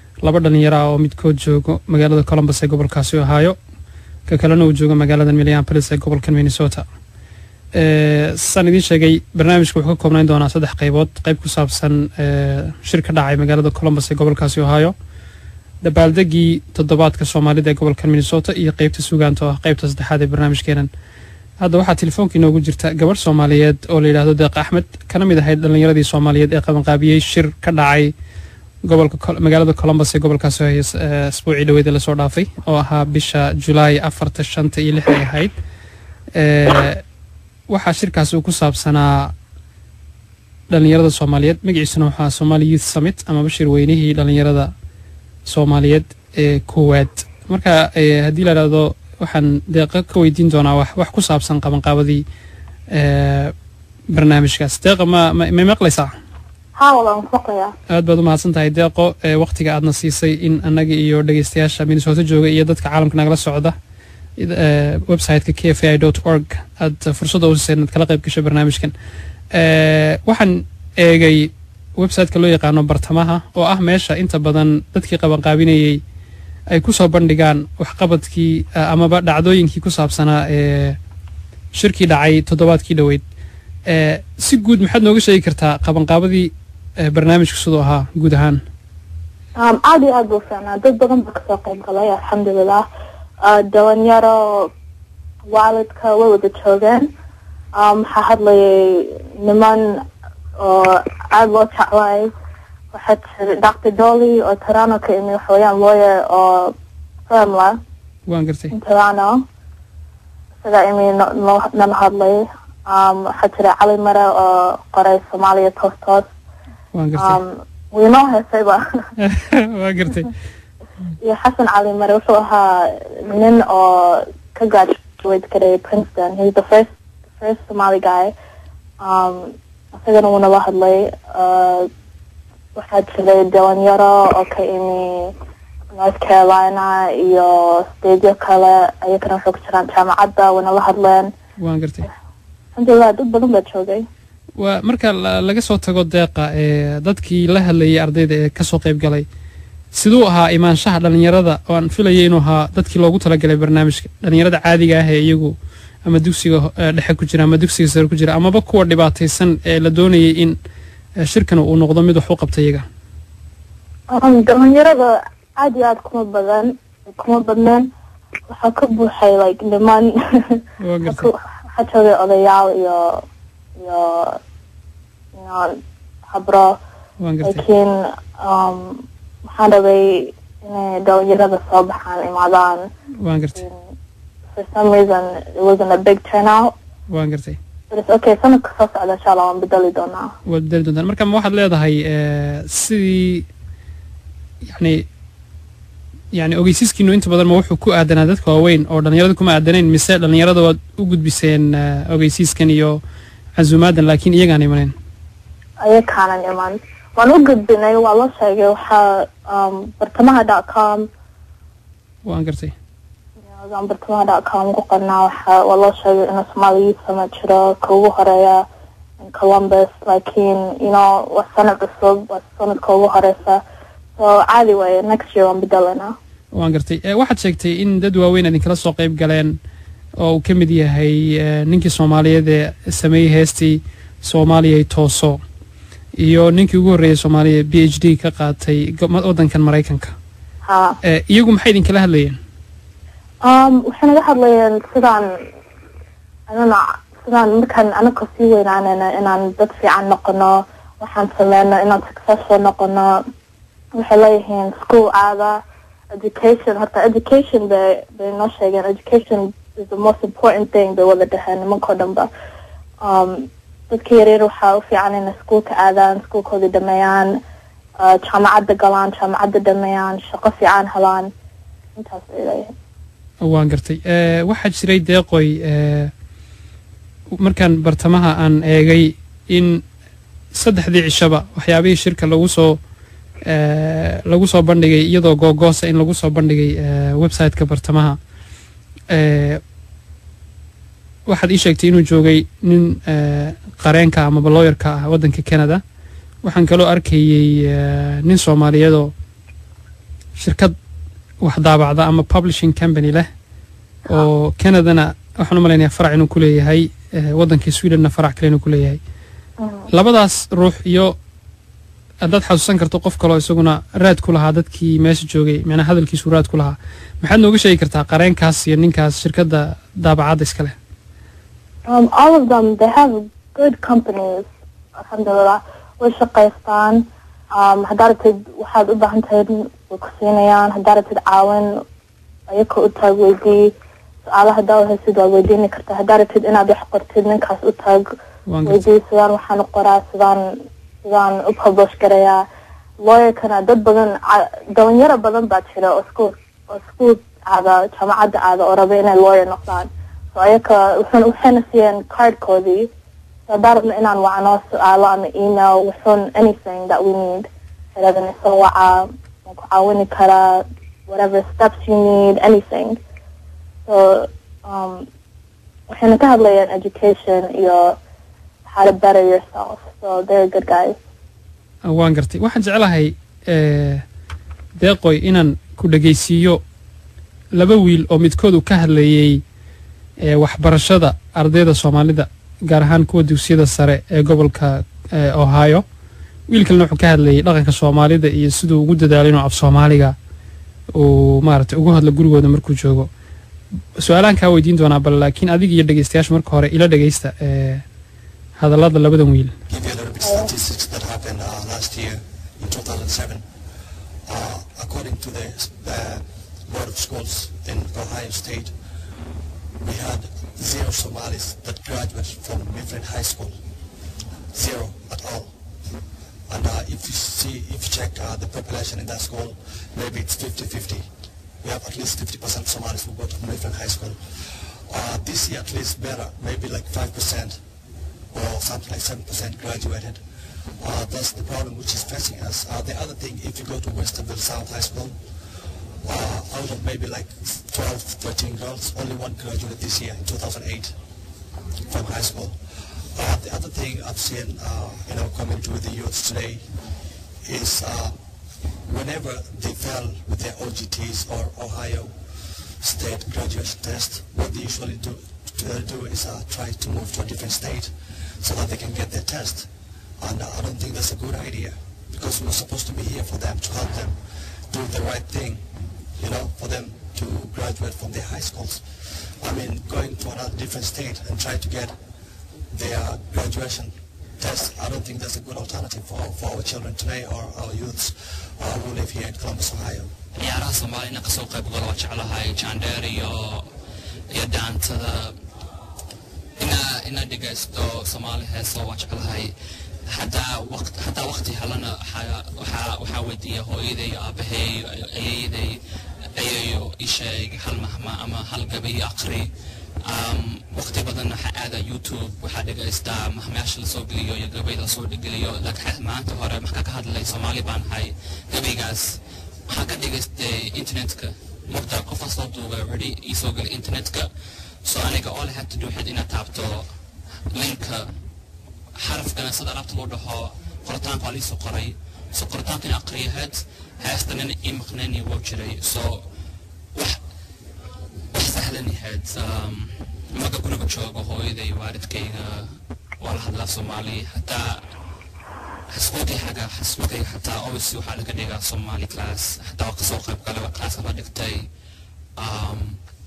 Laba dhalinyaro ah oo midkood joogo magaalada colombus ee gobolkaasi ohaayo ka kalena uu joogo magaalada minneapolis ee gobolka minnesota. Saan idiin sheegay barnaamijka wuxuu ka koobnayn doonaa saddex qaybood. Qayb ku saabsan shir ka dhacay magaalada colombus ee gobolkaasi ohaayo dabaaldegii toddobaadka soomaalida ee gobolka minnesota iyo qeybta sugaanta oo ah qeybta saddexaad ee barnaamijkeenan hadda waxaa telefoonka inoogu jirta gabadh soomaaliyeed oo la yidhahdo deeq axmed. Kana mid ahayd dhallinyaradii soomaaliyeed ee qabanqaabiyey shir ka dhacay gobolka magaalada colombus ee gobolkaasi ohaayo asbuucii dhaweeda la soo dhaafay oo ahaa bisha julaay afarta shanta iyo lixday ahayd. Waxaa shirkaasi uu ku saabsanaa dhallinyarada soomaaliyeed. Magaciisuna waxaa somali youth summit ama bashir weynihii dhallinyarada soomaaliyeed ee koowaad marka haddii la idhahdo waxaan deeqa ka weydiin doonaa wax ku saabsan qabanqaabadii barnaamijkaas. Deeqa ma may maqlaysaa? Aad baad u mahadsan tahay deeqo waktiga aadna siisay in annaga iyo dhegeystayaasha minnesota jooga iyo dadka caalamka nagala socda. Websiteka k f i dot org. Aad fursadda u siiseen inaad kala qayb gasho barnaamijkan. Waxaan eegay websiteka loo yaqaano bartamaha oo ah meesha inta badan dadkii qabanqaabinayey ay ku soo bandhigaan waxqabadkii amaba dhacdooyinkii ku saabsanaa ee shirkii dhacay toddobaadkii dhoweyd si guud maxaad nooga sheegi kartaa qabanqaabadii barnaamijka siduu ahaa guud ahaan? Aad iyo aad buu fiicnaa dad badan baa ka soo qayb galay alxamdulilah dhalinyaro waalidka way wada joogeen waxaa hadlayay niman oo aada loo jeclaay waxaa jira dr dolly oo tarano ka imi waxaweyaan lawyer oo firmla waan gartay. Tarano isagaa imi nala hadlay. Waxaa jira cali mare oo qoray soomaaliya toos toos waan gartay. Wiinoo heesayba waan gartay. Iyo xasan cali mare wuxuu ahaa nin oo ka graduate garay princeton. He's the first first somali guy. Um isagana wuu nala hadlay waxaa jiray dhalinyaro oo ka imi north carolina iyo stadio kale ayakana waxay ku jiraan jaamacadda way nala hadleen. Waan gartay. Alxamdulilah dad badan baa joogay. Waa marka laga soo tago deeqa ee dadkii la hadlayay ardayda ee ka soo qayb galay siduu ahaa imaanshaha dhallinyarada oo aan filayay inuu ahaa dadkii loogu talagalay barnaamijka. Dhallinyarada caadiga ah ee iyagu ama dugsiga dhexe ku jira ama dugsiga sare ku jira amaba kuwa dhibaataysan ee la doonayay in shirkan uu noqdo mid wax u qabta iyaga? Dhalinyarada aada iyo aada kuma badan kuma badneen waxaa ka buuxay like niman. Waxaa joogay odayaal iyo iyo iyo habro. Laakiin waxaan rabay inay dhalinyarada soo baxaan imaadaan. Waan gartay for some reason it wasn't a big turnout. Waan gartay sanadka soo socda insha waan bedeli doonaa. Waad bedeli doontaan marka ma waxaad leedahay sidii yani yani ogeysiiskiinu inta badan ma wuxuu ku aadanaa dadka waaweyn oo dhalinyarada kuma aadanayn mise dhalinyarada waad u gudbiseen ogeysiiskan iyo casuumaadan laakiin iyagaan imaneen? Ayakaanan iman. Waan u gudbinay waa loo sheegay waxaa bartamaha dot com. Waan gartay aan bartamaha dot com ku qornaa waxa waa loo sheegay inuu somali youth summit jiro ka ugu horreeya in columbus laakiin you know waa sanad cusub waa sanadka ugu horeysa so caadi waaye next year waan bedelana waan gartay waxaad sheegtay in dad waaweyn idinkala soo qayb galeen oo uu ka mid yahay ninkii soomaaliyeed ee sameeyey heestii soomaaliyay tooso iyo ninkii ugu horreeyay soomaaliya b h d ka qaatay waddankan maraykanka. Ha. Iyagu maxay idinkala hadlayeen waxay naga hadlayeen sidaan anana sidaan markaan anaka sii weynaanayna inaan dad fiican noqono waxaan sameyno inaan successful noqono. Waxay leeyihiin school aada education horta education bay bay noo sheegeen. Education is the most important thing bay wada dhaheen nimankao dhanba. Um, dadka yaryar waxaa u fiican inay schoolka aadaan schoolkoodii dhameeyaan jaamacadda galaan jaamacadda dhameeyaan shaqo fiican helaan. Intaas bay leeyihiin waan gartay. Waxaa jiray deeqoy markaan bartamaha aan eegay in saddexdii cishaba waxyaabihii shirka lagu soo lagu soo bandhigay iyadoo googoosa in lagu soo bandhigay websiteka bartamaha waxaad ii sheegtay inuu joogay nin qareenka amaba looyarka ah waddanka canada. Waxaan kaloo arkayey eh, nin soomaaliyeedoo shirkad wax daabacda ama publishing company leh oo canadana waxaan u malaynayaa farac inuu ku leeyahay eh, waddankii swedenna farac kale inuu ku leeyahay labadaas ruux iyo haddaad xasuusan karto qof kaloo isaguna raad ku lahaa dadkii meesha joogay macnaa hadalkiisu raad ku lahaa maxaad nooga sheegi kartaa qareenkaas iyo ninkaas shirkadda daabacadda iska leh Um. Way shaqaystaan. Um, haddaad rabtid waxaad u baahan tahay way ku siinayaan. Haddaad rabtid caawin ayaka u taag weydii. Su'aalaha haddaa u haysid waad weydiini kartaa. Haddaad rabtid inaad wax qortid ninkaas u taag weydii sidaan waxaan u qoraa sidaan sidaan u publish garayaa. Lawyerkana dad badan dhalinyaro badan baa jira oo school oo school aada jaamacadda aada oo raba inay lawyer noqdaan. so ayaka wuxuun waxayna siiyeen cardkoodii so haddaan rabno inaan wacno su'aalo ama email wuxuun anything that we need xeradana soo wacaa ku caawini karaa whatever steps you need anything. So um, waxayna ka hadlayaan education iyo how to better yourself. So they're good guys. Waan gartay. Waxaan jeclahay eh, deeqoy inaan ku dhegaysiiyo laba wiil oo midkoodu ka hadlayey eh, waxbarashada ardayda soomaalida gaar ahaan kuwa dugsiyada sare ee gobolka eh, ohio wiil kalena wuxuu ka hadlayey dhaqanka soomaalida iyo siduu ugu dadaalo inuu af soomaaliga uu maaragtay ugu hadlo gurigooda markuu joogo su'aalahan kaa weydiin doonaa bal laakiin adiga iyo dhegaystayaasha marka hore ila dhegaysta eh, hadallada labadan wiil uh, last year in 2007. Uh, uh, zero. And uh, if you see, if you check uh, the population in that school, maybe it's 50-50. We have at least 50% Somalis who go to Mifflin High School. Uh, this year at least better, maybe like 5% or something like 7% graduated. Uh, that's the problem which is facing us. Uh, the other thing, if you go to Westerville South High School, uh, out of maybe like 12, 13 girls, only one graduated this year in 2008 from high school. Uh, the other thing I've seen uh, in our community with the youth today is uh, whenever they fail with their OGTs or Ohio State graduation test, what they usually do, to do is uh, try to move to a different state so that they can get their test. And uh, I don't think that's a good idea because we're supposed to be here for them to help them do the right thing, you know, for them to graduate from their high schools. I mean, going to another different state and try to get their graduation test, I don't think that's a good alternative for, for our children today or our youths uh, who live here in Columbus, Ohio. ciyaaraha soomaalina ka soo qayb galo waa jeclahay jandheer iyo iyo daantada inaa ina dhegaysto soomaali heeso waa jeclahay haddaa waqt haddaa waqti helana waxaa waxaa weydiiya hooyaday aabahay ayeeyaday ayayo isheeg hal mahma ama hal gabay aqri um, waqti badan waxaa aada youtube waxaa dhegaystaa mahmayaasha la soo geliyo iyo gabay la soo geliyo laakiin maanta hore maxaa ka hadlay soomaali baan ahay? Gabaygaas waxaan ka dhegaystay internetka. Marta qofaa soo duubay already iisoo galay internetka. So aniga all had to do waxayd inaad taabto linka xarafkana sida alaabta loo dhaho qoritaanka waa liisoo qoray. So qoritaanka in aqriyahayd heestanan ii maqnayni wuu jiray. So wax wax sahlan yahayd um, marka guriga joogo hooyaday waalidkayga waa la hadlaa soomaali hataa xisbooday xaga xisbooday xataa obviously waxaa laga dhigaa somali class xataa waa ka soo qayb galay class la dhigtay